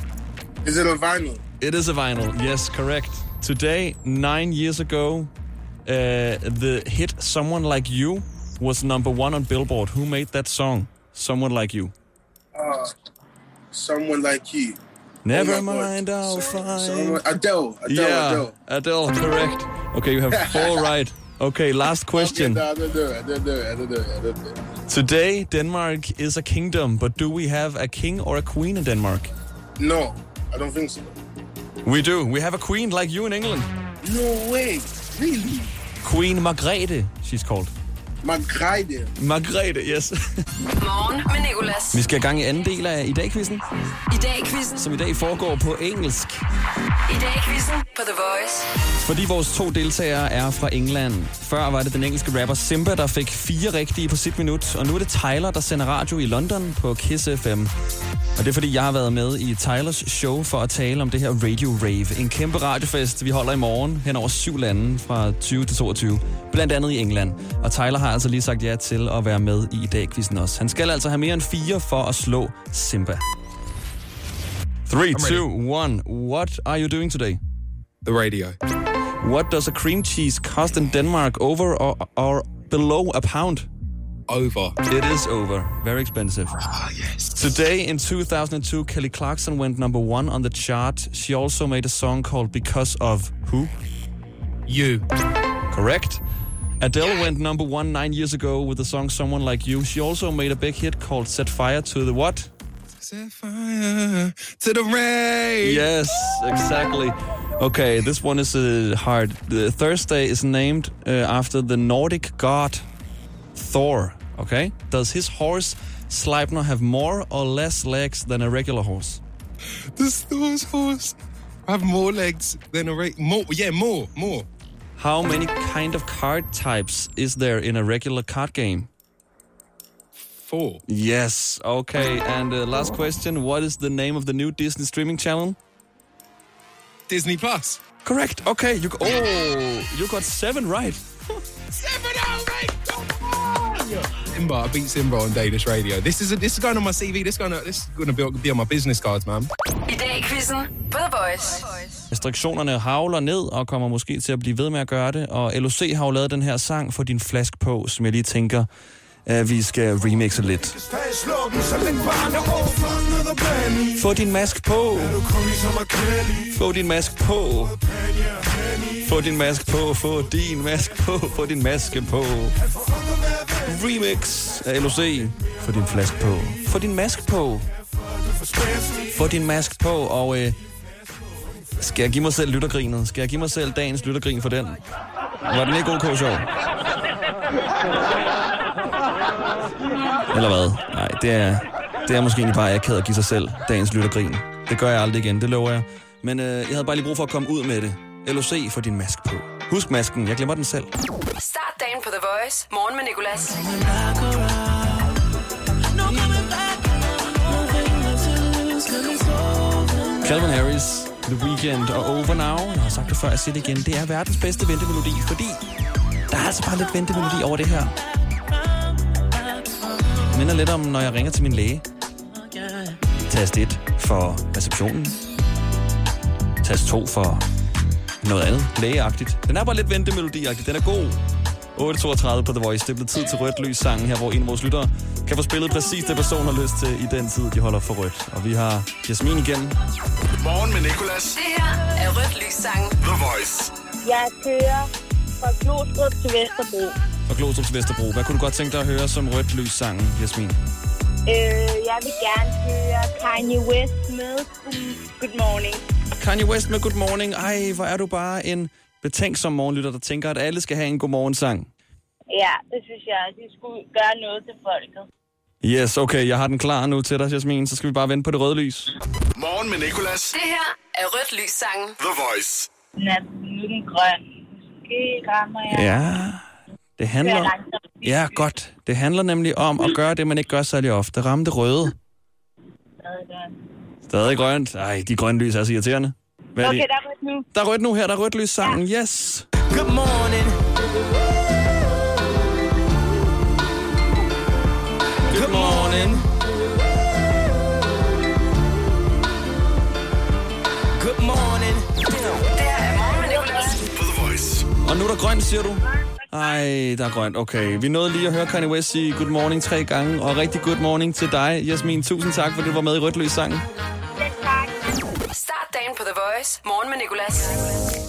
Is it a vinyl? It is a vinyl. Yes, correct. Today, nine years ago, uh, the hit "Someone Like You" was number one on Billboard. Who made that song? "Someone Like You." Uh, someone like you. Never Oh my God. mind, I'll So- find. someone- Adele. Adele. yeah, Adele. Adele. Correct. Okay, you have four right. Okay, last question. Okay, no, I don't know. I don't know. I don't know. I don't. Today, Denmark is a kingdom, but do we have a king or a queen in Denmark? No, I don't think so. We do. We have a queen like you in England. No way. Really? Queen Margrethe, she's called. Margrethe. Margrethe, yes. Morgen med Nicolas. Vi skal i gang i anden del af i dag quizzen, I dag i quizzen. som i dag foregår på engelsk. I dag i quizzen på The Voice. Fordi vores to deltagere er fra England. Før var det den engelske rapper Simba, der fik fire rigtige på sit minut, og nu er det Tyler, der sender radio i London på Kiss FM. Og det er fordi, jeg har været med i Tylers show for at tale om det her Radio Rave. En kæmpe radiofest, vi holder i morgen hen over syv lande fra 20 til 22. Blandt andet i England. Og Tyler har altså lige sagt ja til at være med i i dag quizzen også. Han skal altså have mere end fire for at slå Simba. 3, ready. 2, 1. What are you doing today? The radio. What does a cream cheese cost in Denmark over or, or below a pound? Over. It is over. Very expensive. Ah, yes. Today in 2002, Kelly Clarkson went number one on the chart. She also made a song called Because of Who? You. Correct. Adele went number one nine years ago with the song Someone Like You. She also made a big hit called Set Fire to the What? Set fire to the rain. Yes, exactly. Okay, this one is uh, hard. The Thursday is named uh, after the Nordic god Thor. Okay, does his horse Sleipner have more or less legs than a regular horse? Does Thor's horse have more legs than a ra- more? Yeah, more, more. How many kind of card types is there in a regular card game? Four. Yes. Okay. And uh, last question: What is the name of the new Disney streaming channel? Disney Plus. Correct. Okay. You oh, you got seven right. Seven out, mate. Simba, I beat Simba on Danish radio. This is a, this is going on my CV. This is going to this is going to be, be on my business cards, man. I dag quizzen på The Voice. Restriktionerne havler ned og kommer måske til at blive ved med at gøre det. Og LOC har jo lavet den her sang for din flask på, som jeg lige tænker, at vi skal remixe lidt. Få din mask på. Få din mask på. Få din mask på. Få din mask på. Få din maske på. Remix af LOC. Få din flask på. Få din mask på. Få din mask på. Og øh, skal jeg give mig selv lyttergrinet? Skal jeg give mig selv dagens lyttergrin for den? Var den ikke ok sjov? Eller hvad? Nej, det er, det er måske egentlig bare akavet at give sig selv dagens lyttergrin. Det gør jeg aldrig igen, det lover jeg. Men øh, jeg havde bare lige brug for at komme ud med det. LOC for din mask på. Husk masken, jeg glemmer den selv. Start dagen på The Voice. Morgen med Nicolas. Calvin Harris, The Weekend og Over Now. Jeg har sagt det før, jeg siger det igen. Det er verdens bedste ventemelodi, fordi der er altså bare lidt ventemelodi over det her. Det minder lidt om, når jeg ringer til min læge. Tast 1 for receptionen. Tast 2 for noget andet lægeagtigt. Den er bare lidt ventemelodiagtig. Den er god. 8.32 på The Voice. Det er blevet tid til rødt lys sangen her, hvor en af vores lyttere kan få spillet præcis det, person har lyst til i den tid, de holder for rødt. Og vi har Jasmin igen. Morgen med Nicolas. Det her er rødt lys sangen. The Voice. Jeg kører fra Glostrup til Vesterbro. Fra Glostrup til Vesterbro. Hvad kunne du godt tænke dig at høre som rødt lys sangen, Jasmin? Øh, jeg vil gerne høre Kanye West med Good Morning. Kanye West med Good Morning. Ej, hvor er du bare en betænksom morgenlytter, der tænker, at alle skal have en godmorgensang. Ja, det synes jeg. De skulle gøre noget til folket. Yes, okay, jeg har den klar nu til dig, Jasmin. Så skal vi bare vente på det røde lys. Morgen med Nicolas. Det her er rødt lys sangen. The Voice. Nat, nu er den grøn. Måske rammer jeg. Ja, det handler... Ja, godt. Det handler nemlig om at gøre det, man ikke gør særlig ofte. Ramme det røde. Stadig grøn. Stadig grønt. Ej, de grønne lys er så irriterende. Hvad er Okay, det? der er rødt nu. Der er rødt nu her, der er rødt lys sangen. Yes. Good morning. Good morning. Good morning. Er. Og nu er der grønt, siger du? Ej, der er grønt. Okay, vi nåede lige at høre Kanye West sige good morning tre gange, og rigtig good morning til dig, Jasmin. Tusind tak, for du var med i Rødt Lys sangen. Voice. Morgen med Nicolas.